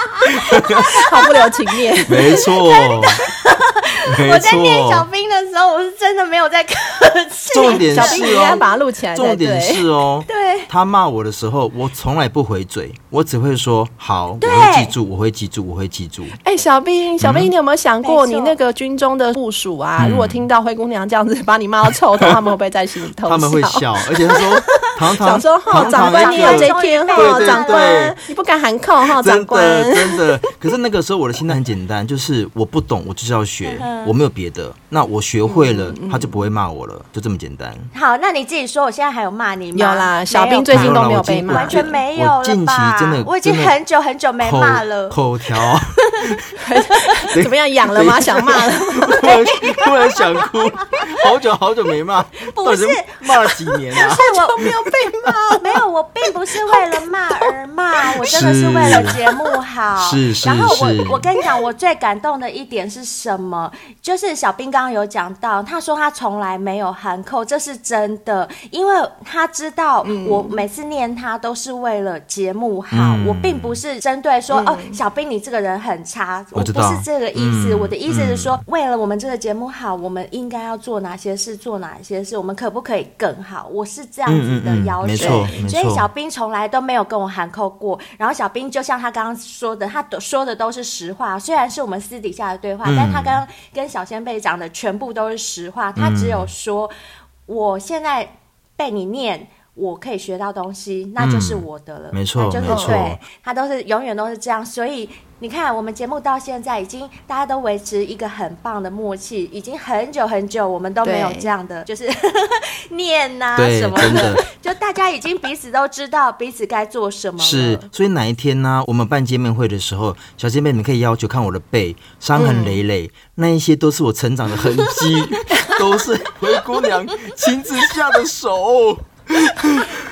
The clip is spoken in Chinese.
毫不留情面。没错， 我没在念小错。兵的时候，我是真的没有在客气。重点小是兵，你应该把它哦，录起来才重对。点是哦， 对他骂我的时候，我从来不回嘴，我只会说好，我会记住，我会记住，我会记住。哎、小兵，小兵，你有没有想过，没错你那个军中的部属啊，嗯如果听到灰姑娘这样子把你骂到臭头，他们会不会在心里偷他们会笑，而且他说堂堂 想说哈，堂哦长堂官一你个有这一天对对哈，对长官你不敢喊扣哈，长真官。的真的。可是那个时候我的心态很简单，就是我不懂，我就是要学，嗯我没有别的。那我学会了，他就不会骂我了，就这么简单。好，那你自己说，我现在还有骂你吗？有啦，小兵没最有吧近都没有我被近骂我完全近没有了吧？我近期真的我已经真的很久很久没口骂了。口条， 怎么样？养了吗？想骂了吗？突然突然想哭，好久好久没骂，不是到底骂了几年 啊？但我没有被骂， 没有，我并不是为了骂而 骂，我真的是为了节目好。是是然后是我我跟你讲，我最感动的一点是什么？就是小兵刚刚有讲到，他说他从来没有含扣，这是真的，因为他知道我每次念他都是为了节目好，嗯我并不是针对说、哦，小兵你这个人很差，我知不道是这个意思，嗯我的意思是说，为了我们这个节目好，我们应该要做哪些事，做哪些事，我们可不可以更好。我是这样子的要嗯没求错，，没所以错小。兵从来都没有跟我喊扣过。然后小兵就像他刚刚说的，他都说的都是实话，虽然是我们私底下的对话，嗯但他刚刚跟小先辈讲的全部都是实话。他只有说，我现在被你念。我可以学到东西，那就是我的了。嗯没错那就是没错对他都是永远都是这样。所以你看，我们节目到现在已经大家都维持一个很棒的默契，已经很久很久，我们都没有对这样的，就是 念呐、对啊什么真的就大家已经彼此都知道彼此该做什么了是，所以哪一天呢、我们办见面会的时候，小姐妹你们可以要求看我的背伤痕累累，嗯那一些都是我成长的 痕迹，都是灰姑娘亲自下的 手。